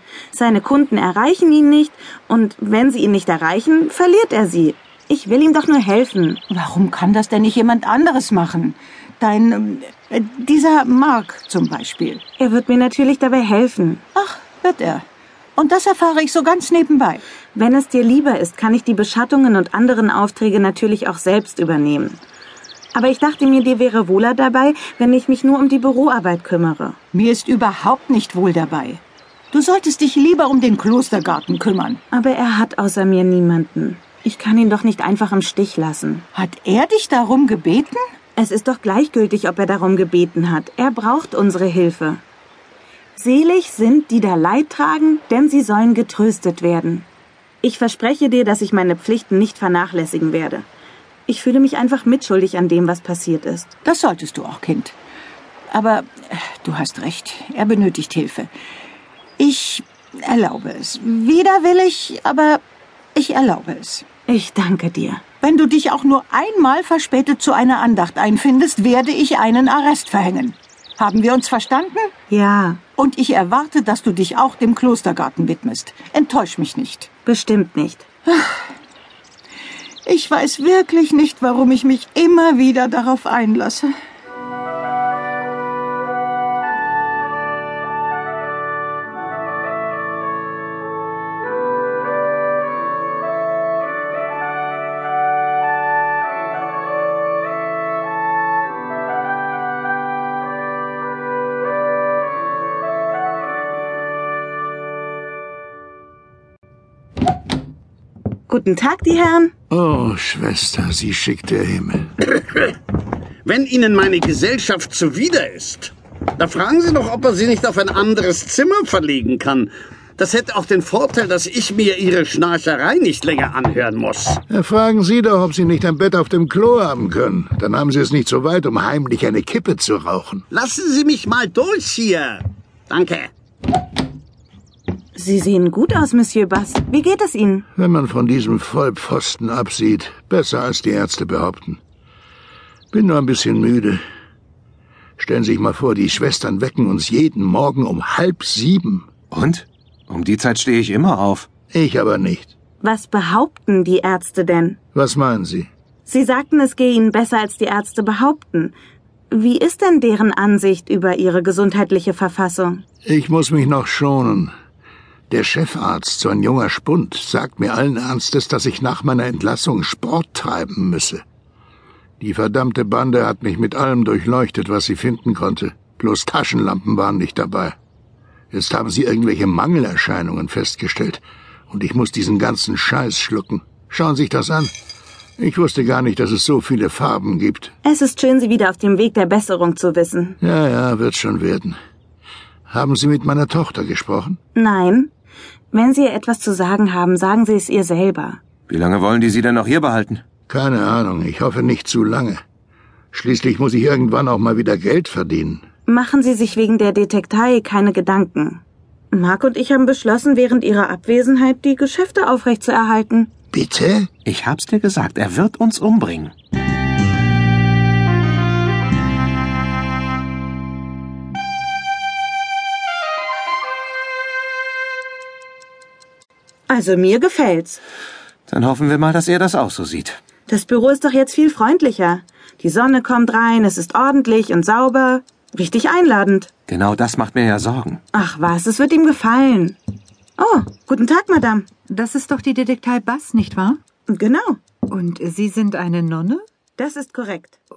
Seine Kunden erreichen ihn nicht und wenn sie ihn nicht erreichen, verliert er sie. Ich will ihm doch nur helfen. Warum kann das denn nicht jemand anderes machen? Dein, ähm, äh, dieser Mark zum Beispiel. Er wird mir natürlich dabei helfen. Ach, wird er. Und das erfahre ich so ganz nebenbei. Wenn es dir lieber ist, kann ich die Beschattungen und anderen Aufträge natürlich auch selbst übernehmen. Aber ich dachte mir, dir wäre wohler dabei, wenn ich mich nur um die Büroarbeit kümmere. Mir ist überhaupt nicht wohl dabei. Du solltest dich lieber um den Klostergarten kümmern. Aber er hat außer mir niemanden. Ich kann ihn doch nicht einfach im Stich lassen. Hat er dich darum gebeten? Es ist doch gleichgültig, ob er darum gebeten hat. Er braucht unsere Hilfe. Selig sind, die da Leid tragen, denn sie sollen getröstet werden. Ich verspreche dir, dass ich meine Pflichten nicht vernachlässigen werde. Ich fühle mich einfach mitschuldig an dem, was passiert ist. Das solltest du auch, Kind. Aber äh, du hast recht, er benötigt Hilfe. Ich erlaube es. Widerwillig, aber ich erlaube es. Ich danke dir. Wenn du dich auch nur einmal verspätet zu einer Andacht einfindest, werde ich einen Arrest verhängen. Haben wir uns verstanden? Ja, Und ich erwarte, dass du dich auch dem Klostergarten widmest. Enttäusch mich nicht. bestimmt nicht. Ich weiß wirklich nicht, warum ich mich immer wieder darauf einlasse. Guten Tag, die Herren. Oh, Schwester, sie schickt der Himmel. Wenn Ihnen meine Gesellschaft zuwider ist, da fragen Sie doch, ob er Sie nicht auf ein anderes Zimmer verlegen kann. Das hätte auch den Vorteil, dass ich mir Ihre Schnarcherei nicht länger anhören muss. Ja, Äh, fragen Sie doch, ob Sie nicht ein Bett auf dem Klo haben können. Dann haben Sie es nicht so weit, um heimlich eine Kippe zu rauchen. Lassen Sie mich mal durch hier. Danke. Sie sehen gut aus, Monsieur Bass. Wie geht es Ihnen? Wenn man von diesem Vollpfosten absieht, besser als die Ärzte behaupten. Bin nur ein bisschen müde. Stellen Sie sich mal vor, die Schwestern wecken uns jeden Morgen um halb sieben. Und? Um die Zeit stehe ich immer auf. Ich aber nicht. Was behaupten die Ärzte denn? Was meinen Sie? Sie sagten, es gehe Ihnen besser, als die Ärzte behaupten. Wie ist denn deren Ansicht über Ihre gesundheitliche Verfassung? Ich muss mich noch schonen. Der Chefarzt, so ein junger Spund, sagt mir allen Ernstes, dass ich nach meiner Entlassung Sport treiben müsse. Die verdammte Bande hat mich mit allem durchleuchtet, was sie finden konnte. Bloß Taschenlampen waren nicht dabei. Jetzt haben sie irgendwelche Mangelerscheinungen festgestellt. Und ich muss diesen ganzen Scheiß schlucken. Schauen Sie sich das an. Ich wusste gar nicht, dass es so viele Farben gibt. Es ist schön, Sie wieder auf dem Weg der Besserung zu wissen. Ja, ja, wird schon werden. Haben Sie mit meiner Tochter gesprochen? Nein. Wenn Sie ihr etwas zu sagen haben, sagen Sie es ihr selber. Wie lange wollen die sie denn noch hier behalten? Keine Ahnung, ich hoffe nicht zu lange. Schließlich muss ich irgendwann auch mal wieder Geld verdienen. Machen Sie sich wegen der Detektei keine Gedanken. Marc und ich haben beschlossen, während Ihrer Abwesenheit die Geschäfte aufrechtzuerhalten. Bitte? Ich hab's dir gesagt, er wird uns umbringen. Also mir gefällt's. Dann hoffen wir mal, dass er das auch so sieht. Das Büro ist doch jetzt viel freundlicher. Die Sonne kommt rein, es ist ordentlich und sauber. Richtig einladend. Genau das macht mir ja Sorgen. Ach was, es wird ihm gefallen. Oh, guten Tag, Madame. Das ist doch die Detektei Bass, nicht wahr? Genau, Und Sie sind eine Nonne? das ist korrekt.